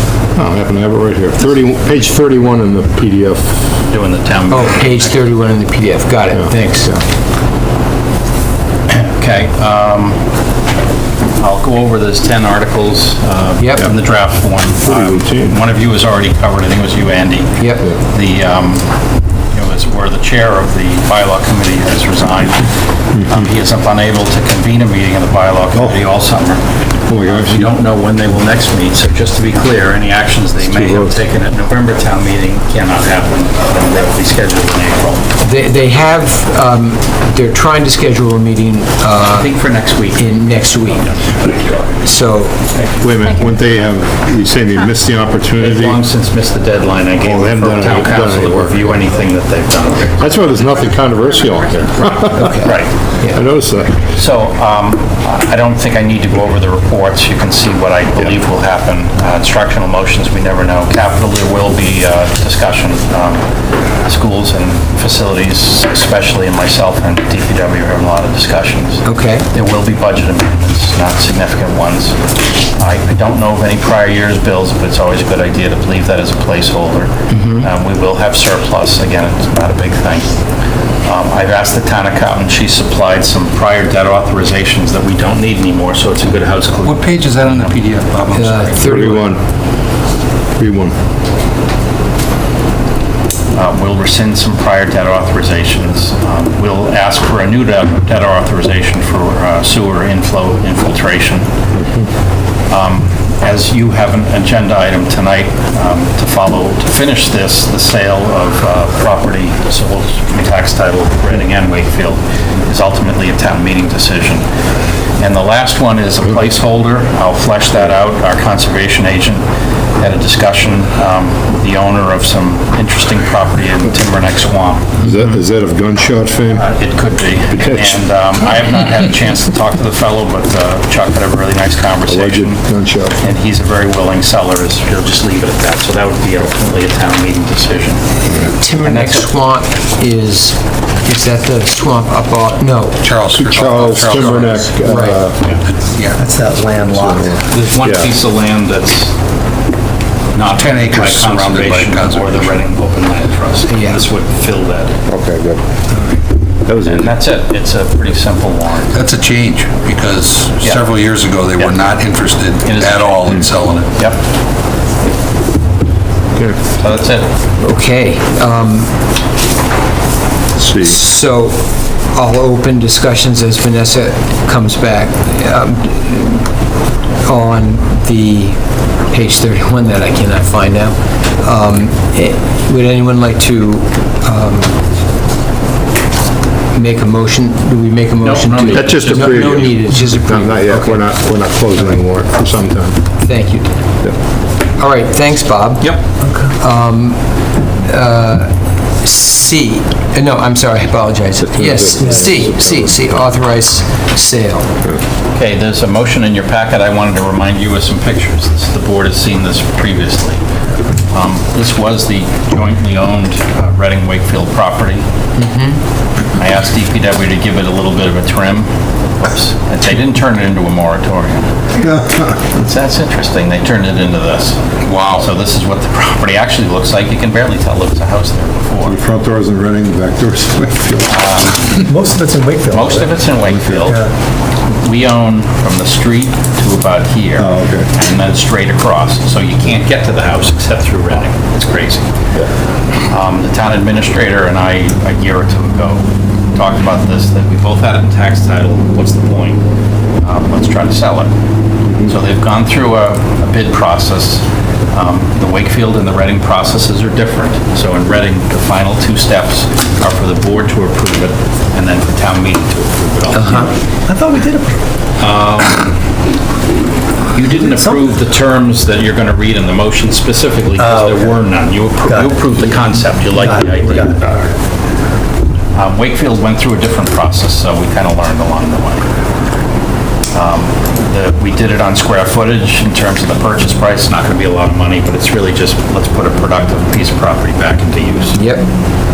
Oh, I happen to have it right here. 30, page 31 in the PDF. Doing the town. Oh, page 31 in the PDF, got it, thanks. Okay, um, I'll go over those 10 articles, uh, Yep. in the draft form. Pretty routine. Um, One of you has already covered, I think it was you, Andy. Yep. The, um, it was where the chair of the bylaw committee has resigned. Um, He is unable to convene a meeting of the bylaw committee all summer. Oh my gosh. We don't know when they will next meet, so just to be clear, any actions they may have roads. taken at November town meeting cannot happen, and they will be scheduled in April. They they have, um, they're trying to schedule a meeting I uh, think for next week. in next week, so, Wait a minute, wouldn't they have, you say they missed the opportunity? They've long since missed the deadline I gave Oh, they them haven't for done town any- done council any to work. review anything that they've done. That's why there's nothing controversial out there. Right. I noticed that. So um, I don't think I need to go over the reports. You can see what I believe will happen. Uh, Instructional motions, we never know. Capital, there will be uh, discussion. Um, Schools and facilities, especially in myself and DPW, have a lot of discussions. okay. There will be budget amendments, not significant ones. I I don't know of any prior year's bills, but it's always a good idea to leave that as a placeholder. Um, We will have surplus, again, it's not a big thing. Um, I've asked the town accountant, she supplied some prior debt authorizations that we don't need anymore, so it's a good house clean. What page is that on the PDF, Bob? I'm Uh, sorry. 31. 31. Um, We'll rescind some prior debt authorizations. Um, We'll ask for a new debt debt authorization for uh, sewer inflow infiltration. Um, As you have an agenda item tonight um, to follow, to finish this, the sale of uh, property, civil tax title, Reading and Wakefield, is ultimately a town meeting decision. And the last one is a placeholder. I'll flesh that out. Our conservation agent had a discussion um, with the owner of some interesting property in Timberneck Swamp. Is that, is that of gunshot fame? Uh, It could be. Yes. And um, I have not had a chance to talk to the fellow, but uh, Chuck had a really nice Alleged conversation. gunshot. And he's a very willing seller, is- he'll just leave it at that. So that would be ultimately a town meeting decision. Timberneck Swamp is, is that the swamp up off, no, Charles. Charles Timberneck. uh, right, Yeah, that's that landlocked. There's one Yeah. piece of land that's not 10 by acres surrounded by conservation Or the Reading conservation. Open Land Trust. Yeah. This would fill that. Okay, good. That was it. And that's it. It's a pretty simple warrant. That's a change, because Yeah. several years ago, they were Yeah. not interested It is- at all in selling it. Yep, Okay. so that's it. okay. um, Let's see. So I'll open discussions as Vanessa comes back um, on the page 31 that I cannot find now. Um, eh, Would anyone like to um, make a motion? Do we make a motion? no to- need. That's just a No- preview. No need, it's just a No, preview. Not yet, we're not, we're not closing the warrant for some time. Okay, Thank you. All right, thanks, Bob. Yep. C, eh, no, I'm sorry, I apologize. Yes, C, C, C, authorized sale. Okay, there's a motion in your packet. I wanted to remind you of some pictures. This- The board has seen this previously. Um, This was the jointly owned uh, Reading Wakefield property. I asked DPW to give it a little bit of a trim. Whoops. And They didn't turn it into a moratorium. That's interesting. They turned it into this. Wow. So this is what the property actually looks like. You can barely tell there was a house there before. Front doors and running, back doors in Wakefield. Most of it's in Wakefield. Most of it's in Wakefield. We own from the street to about here. Oh, okay. And then straight across, so you can't get to the house except through Reading. It's crazy. Um, The town administrator and I, a year or two ago, talked about this, that we both had it in tax title, what's the point? Um, Let's try to sell it. So they've gone through a a bid process. Um, The Wakefield and the Reading processes are different. So in Reading, the final two steps are for the board to approve it and then for town meeting to approve it. ultimately. I thought we did approve. You didn't approve the terms that you're going to read in the motion specifically because there were none. You appro- Oh, Got you it. approved the concept, you liked the idea. Um, Wakefield went through a different process, so we kind of learned along the way. Um, the- We did it on square footage in terms of the purchase price, not going to be a lot of money, but it's really just, let's put a productive piece of property back into use. Yep.